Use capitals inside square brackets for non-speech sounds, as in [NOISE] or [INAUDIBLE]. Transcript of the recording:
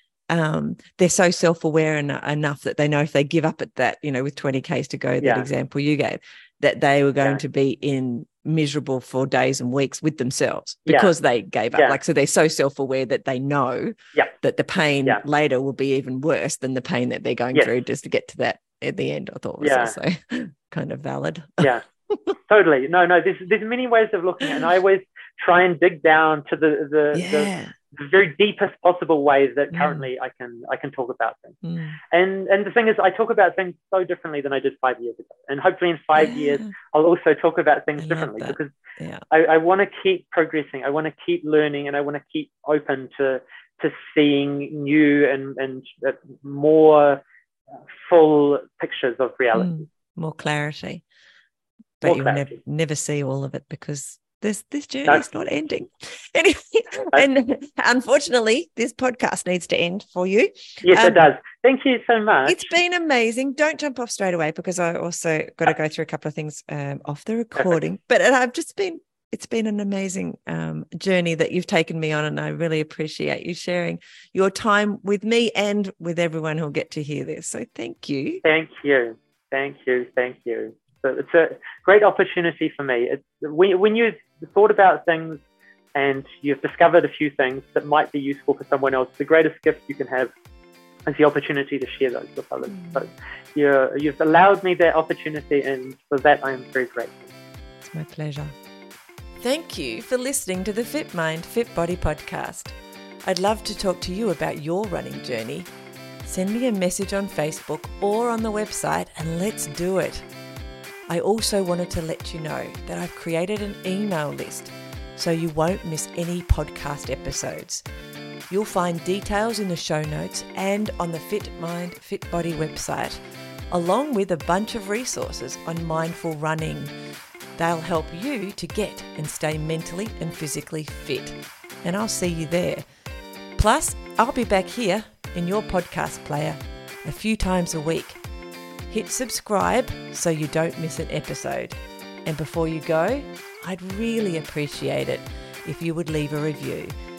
um, they're so self-aware en- enough that they know if they give up at that, you know, with 20 Ks to go, that yeah. example you gave, that they were going yeah. to be in miserable for days and weeks with themselves because yeah. they gave up. Like, so they're so self-aware that they know that the pain later will be even worse than the pain that they're going yes. through just to get to that at the end. I thought was also [LAUGHS] kind of valid. Yeah. [LAUGHS] totally. No, no, there's there's many ways of looking at it. And I always try and dig down to the the, the the very deepest possible ways that mm. currently mm. I can I can talk about things. Mm. And and the thing is, I talk about things so differently than I did five years ago. And hopefully, in five yeah. years, I'll also talk about things I differently because yeah. I, I want to keep progressing. I want to keep learning, and I want to keep open to to seeing new and and uh, more full pictures of reality. Mm. More clarity. But more you'll never never see all of it because this this journey is not ending. [LAUGHS] Anyway, and unfortunately, this podcast needs to end for you. Yes, um, it does. Thank you so much. It's been amazing. Don't jump off straight away because I also got to go through a couple of things um, off the [LAUGHS] recording. But I've just been it's been an amazing um, journey that you've taken me on, and I really appreciate you sharing your time with me and with everyone who'll get to hear this. So thank you. Thank you. Thank you. Thank you. So it's a great opportunity for me. It's when, when you thought about things and you've discovered a few things that might be useful for someone else, the greatest gift you can have is the opportunity to share those with others. Mm. So you you've allowed me that opportunity, and for that I am very grateful. It's my pleasure. Thank you for listening to the Fit Mind, Fit Body podcast. I'd love to talk to you about your running journey. Send me a message on Facebook or on the website and let's do it. I also wanted to let you know that I've created an email list so you won't miss any podcast episodes. You'll find details in the show notes and on the Fit Mind, Fit Body website, along with a bunch of resources on mindful running. They'll help you to get and stay mentally and physically fit. And I'll see you there. Plus, I'll be back here in your podcast player a few times a week Hit subscribe so you don't miss an episode. And before you go, I'd really appreciate it if you would leave a review.